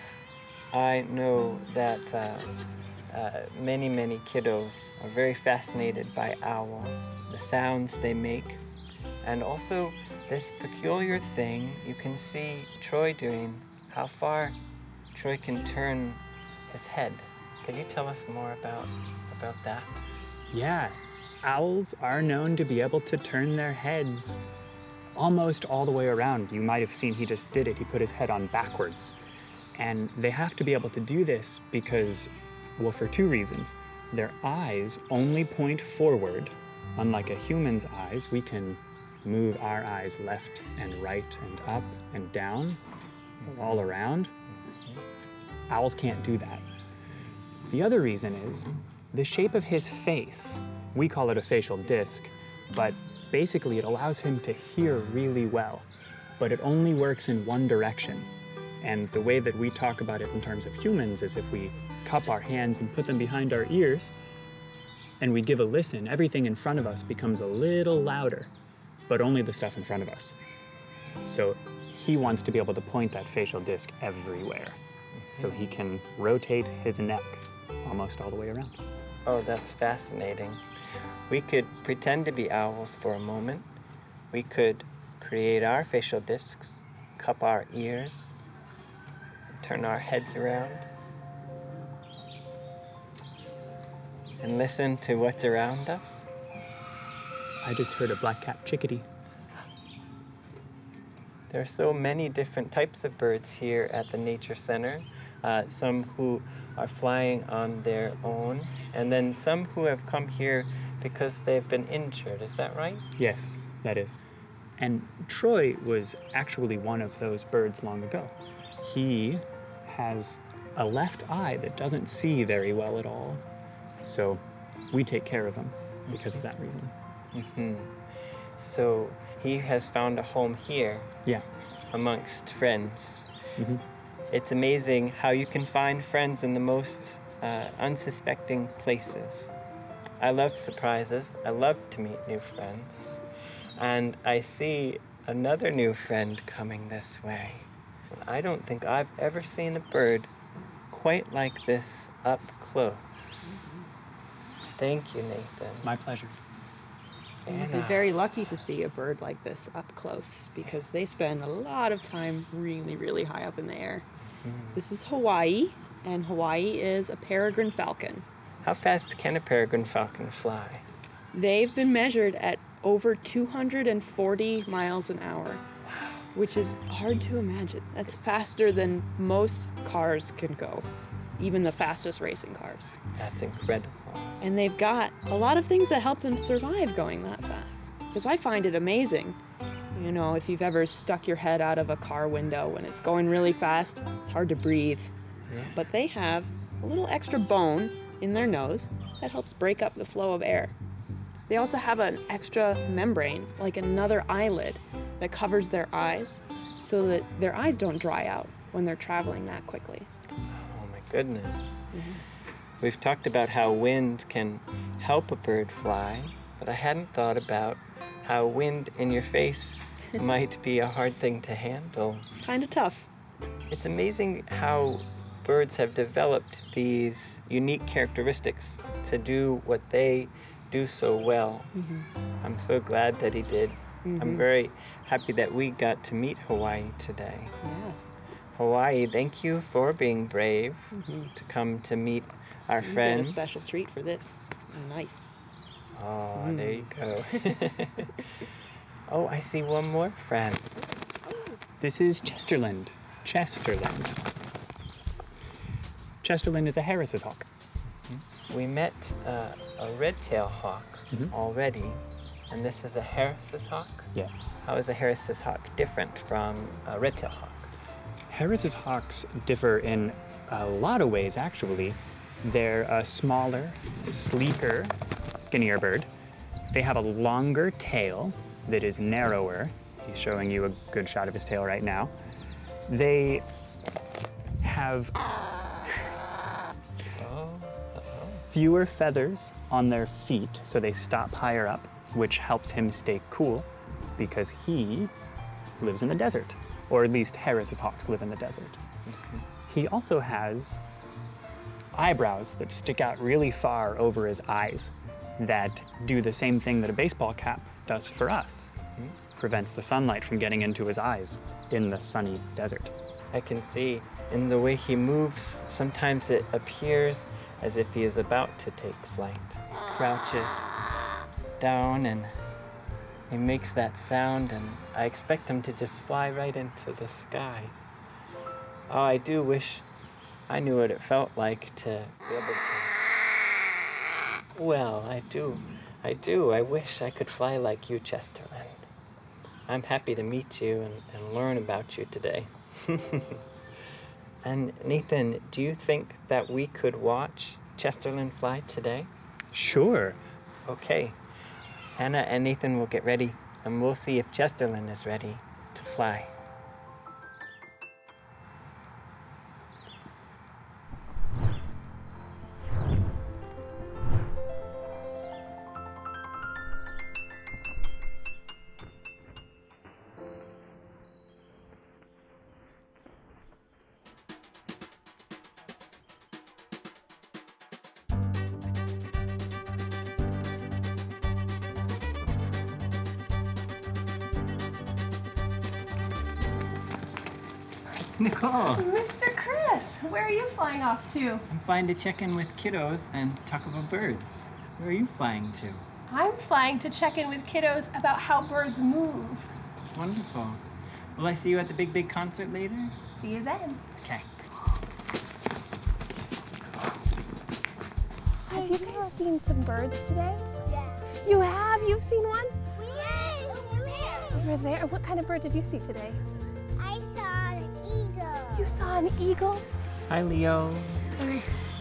I know that uh, uh, many, many kiddos are very fascinated by owls, the sounds they make, and also this peculiar thing you can see Troy doing, how far Troy can turn his head. Could you tell us more about, about that? Yeah, owls are known to be able to turn their heads almost all the way around. You might have seen he just did it. He put his head on backwards. And they have to be able to do this because, well, for two reasons. Their eyes only point forward. Unlike a human's eyes, we can move our eyes left and right and up and down, all around. Owls can't do that. The other reason is the shape of his face. We call it a facial disc, but basically it allows him to hear really well, but it only works in one direction. And the way that we talk about it in terms of humans is if we cup our hands and put them behind our ears and we give a listen, everything in front of us becomes a little louder, but only the stuff in front of us. So he wants to be able to point that facial disc everywhere. So he can rotate his neck almost all the way around. Oh, that's fascinating. We could pretend to be owls for a moment. We could create our facial discs, cup our ears, turn our heads around, and listen to what's around us. I just heard a black-capped chickadee. There are so many different types of birds here at the Nature Center. Uh, some who are flying on their own, and then some who have come here because they've been injured. Is that right? Yes, that is. And Troy was actually one of those birds long ago. He has a left eye that doesn't see very well at all. So we take care of him because of that reason. hmm So he has found a home here Yeah. amongst friends. Mhm. It's amazing how you can find friends in the most uh, unsuspecting places. I love surprises. I love to meet new friends. And I see another new friend coming this way. I don't think I've ever seen a bird quite like this up close. Thank you, Nathan. My pleasure. You'd be very lucky to see a bird like this up close because they spend a lot of time really, really high up in the air. Mm. This is Hawaii, and Hawaii is a peregrine falcon. How fast can a peregrine falcon fly? They've been measured at over 240 miles an hour, which is hard to imagine. That's faster than most cars can go, even the fastest racing cars. That's incredible. And they've got a lot of things that help them survive going that fast. Because I find it amazing. You know, if you've ever stuck your head out of a car window when it's going really fast, it's hard to breathe. Yeah. But they have a little extra bone in their nose that helps break up the flow of air. They also have an extra membrane, like another eyelid, that covers their eyes so that their eyes don't dry out when they're traveling that quickly. Oh my goodness. Mm-hmm. We've talked about how wind can help a bird fly, but I hadn't thought about how wind in your face might be a hard thing to handle. Kind of tough. It's amazing how birds have developed these unique characteristics to do what they do so well. Mm-hmm. I'm so glad that he did. I'm mm-hmm. very happy that we got to meet Hawaii today. Yes. Hawaii, thank you for being brave mm-hmm. to come to meet our You get a special treat for this. Nice. Oh, there you go. oh, I see one more friend. This is Chesterland. Chesterland. Chesterland is a Harris's hawk. We met uh, a red-tailed hawk Mhm. already, and this is a Harris's hawk. Yeah. How is a Harris's hawk different from a red-tailed hawk? Harris's hawks differ in a lot of ways, actually. They're a smaller, sleeker, skinnier bird. They have a longer tail that is narrower. He's showing you a good shot of his tail right now. They have fewer feathers on their feet, so they stop higher up, which helps him stay cool because he lives in the desert, or at least Harris's hawks live in the desert. He also has eyebrows that stick out really far over his eyes that do the same thing that a baseball cap does for us. Prevents the sunlight from getting into his eyes in the sunny desert. I can see in the way he moves, sometimes it appears as if he is about to take flight. He crouches down and he makes that sound, and I expect him to just fly right into the sky. Oh, I do wish I knew what it felt like to be able to. Well, I do. I do. I wish I could fly like you, Chesterland. I'm happy to meet you and, and learn about you today. and Nathan, do you think that we could watch Chesterland fly today? Sure. Okay. Hannah and Nathan will get ready, and we'll see if Chesterland is ready to fly. Nicole, Mr. Chris, where are you flying off to? I'm flying to check in with kiddos and talk about birds. Where are you flying to? I'm flying to check in with kiddos about how birds move. Wonderful. Will I see you at the Big Big concert later? See you then. Okay. Have you guys seen some birds today? Yeah. You have? You've seen one? Yay! Over there. Over there. What kind of bird did you see today? An eagle. Hi, Leo.